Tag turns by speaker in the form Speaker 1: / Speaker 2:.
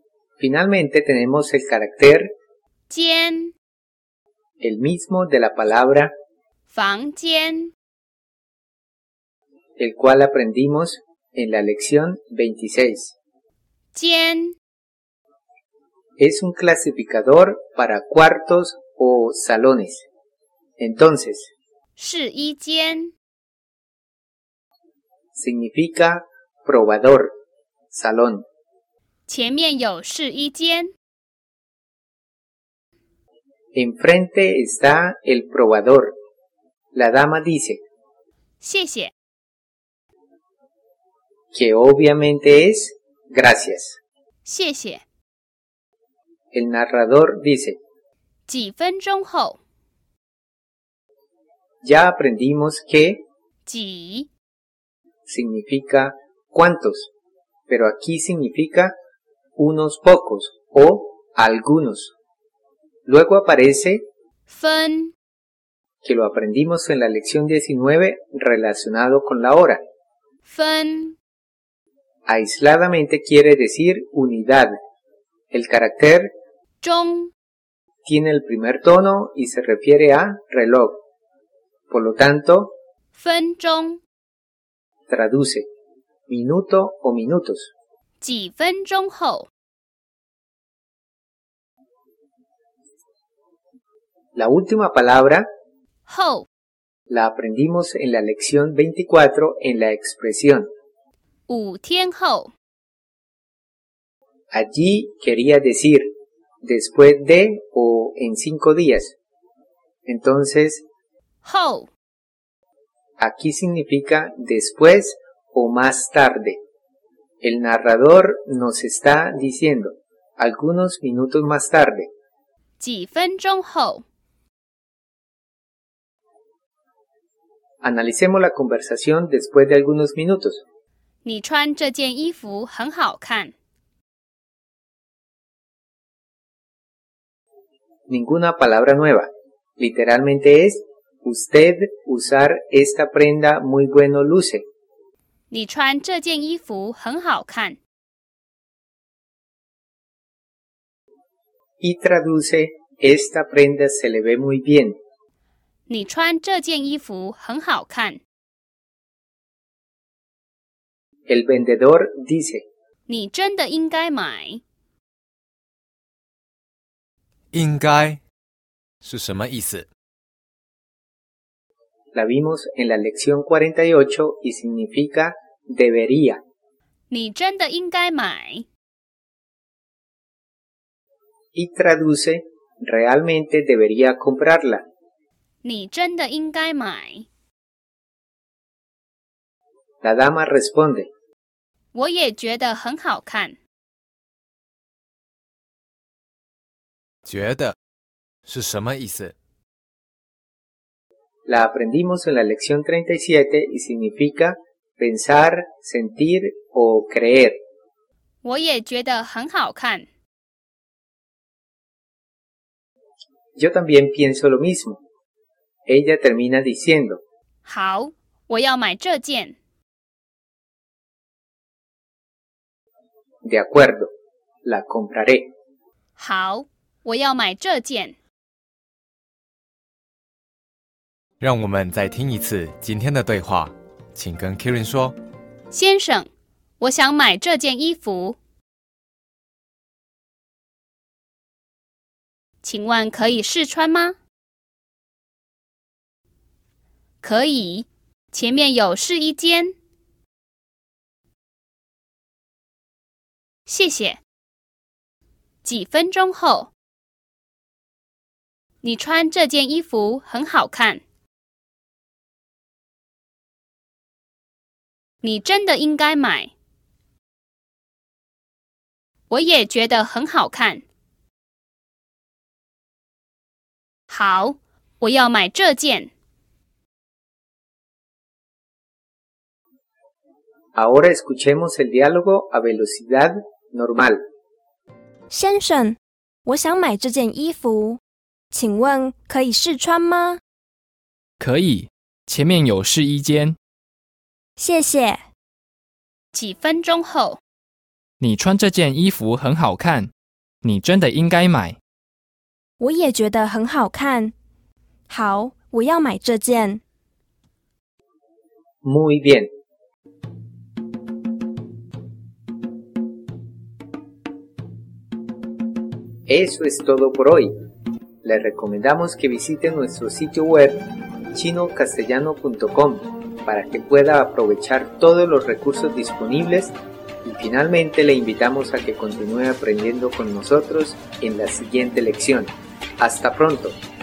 Speaker 1: Finalmente tenemos el carácter,
Speaker 2: 间
Speaker 1: el mismo de la palabra,
Speaker 2: 房间，
Speaker 1: el cual aprendimos en la lección 26.
Speaker 2: 间
Speaker 1: Es un clasificador para cuartos o salones. Entonces,
Speaker 2: 试衣间、
Speaker 1: significa probador, salón.
Speaker 2: 前面有试衣间，
Speaker 1: Enfrente está el probador. La dama dice,
Speaker 2: 谢谢。
Speaker 1: que obviamente es gracias.
Speaker 2: 谢谢。
Speaker 1: El narrador dice,
Speaker 2: 几分钟后，
Speaker 1: ya aprendimos que
Speaker 2: 几
Speaker 1: significa cuántos, pero aquí significa unos pocos o algunos. Luego aparece
Speaker 2: 分
Speaker 1: que lo aprendimos en la lección 19 relacionado con la hora.
Speaker 2: 分
Speaker 1: Aisladamente quiere decir unidad. El carácter
Speaker 2: 钟
Speaker 1: tiene el primer tono y se refiere a reloj. Por lo tanto,
Speaker 2: 分钟，
Speaker 1: traduce minuto o minutos.
Speaker 2: 几分钟后，
Speaker 1: La última palabra
Speaker 2: 后
Speaker 1: la aprendimos en la lección 24 en la expresión.
Speaker 2: 五天后，
Speaker 1: Allí quería decir después de o en cinco días. Entonces,
Speaker 2: 后
Speaker 1: aquí significa después o más tarde. El narrador nos está diciendo algunos minutos más tarde.
Speaker 2: 几分钟后，
Speaker 1: Analicemos la conversación después de algunos minutos.
Speaker 2: 你穿这件衣服很好看。
Speaker 1: Ninguna palabra nueva. Literalmente es usted usar esta prenda muy bueno luce.
Speaker 2: 你穿这件衣服很好看。
Speaker 1: y traduce esta prenda se le ve muy bien.
Speaker 2: 你穿这件衣服很好看。
Speaker 1: El vendedor dice,
Speaker 2: 你真的应该买。
Speaker 3: 应该是什么意思？
Speaker 1: la vimos en la lección 48 y significa debería.
Speaker 2: 你真的应该买。
Speaker 1: Y traduce, realmente debería comprarla.
Speaker 2: 你真的应该买。
Speaker 1: La dama responde,
Speaker 2: 我也觉得很好看。
Speaker 3: 觉得是什么意思？
Speaker 1: la aprendimos en la lección 37 y significa pensar, sentir o creer.
Speaker 2: 我也觉得很好看。
Speaker 1: Yo también pienso lo mismo. Ella termina diciendo,
Speaker 2: 好，我要买这件。
Speaker 1: de acuerdo, la compraré.
Speaker 2: 好，我要买这件。
Speaker 3: 让我们再听一次今天的对话，请跟 Kirin 说。
Speaker 2: 先生，我想买这件衣服。请问可以试穿吗？可以，前面有试衣间。谢谢。几分钟后，你穿这件衣服很好看。你真的应该买。我也觉得很好看。好，我要买这件。
Speaker 1: Ahora escuchemos el diálogo a velocidad normal.
Speaker 4: 先生，我想买这件衣服，请问可以试穿吗？
Speaker 5: 可以。前面有试衣间，
Speaker 4: 谢谢。
Speaker 2: 几分钟后，
Speaker 5: 你穿这件衣服很好看，你真的应该买。
Speaker 4: 我也觉得很好看。好，我要买这件。
Speaker 1: Muy bien. Eso es todo por hoy. les recomendamos que visiten nuestro sitio web chinocastellano.com para que pueda aprovechar todos los recursos disponibles y finalmente le invitamos a que continúe aprendiendo con nosotros en la siguiente lección. Hasta pronto.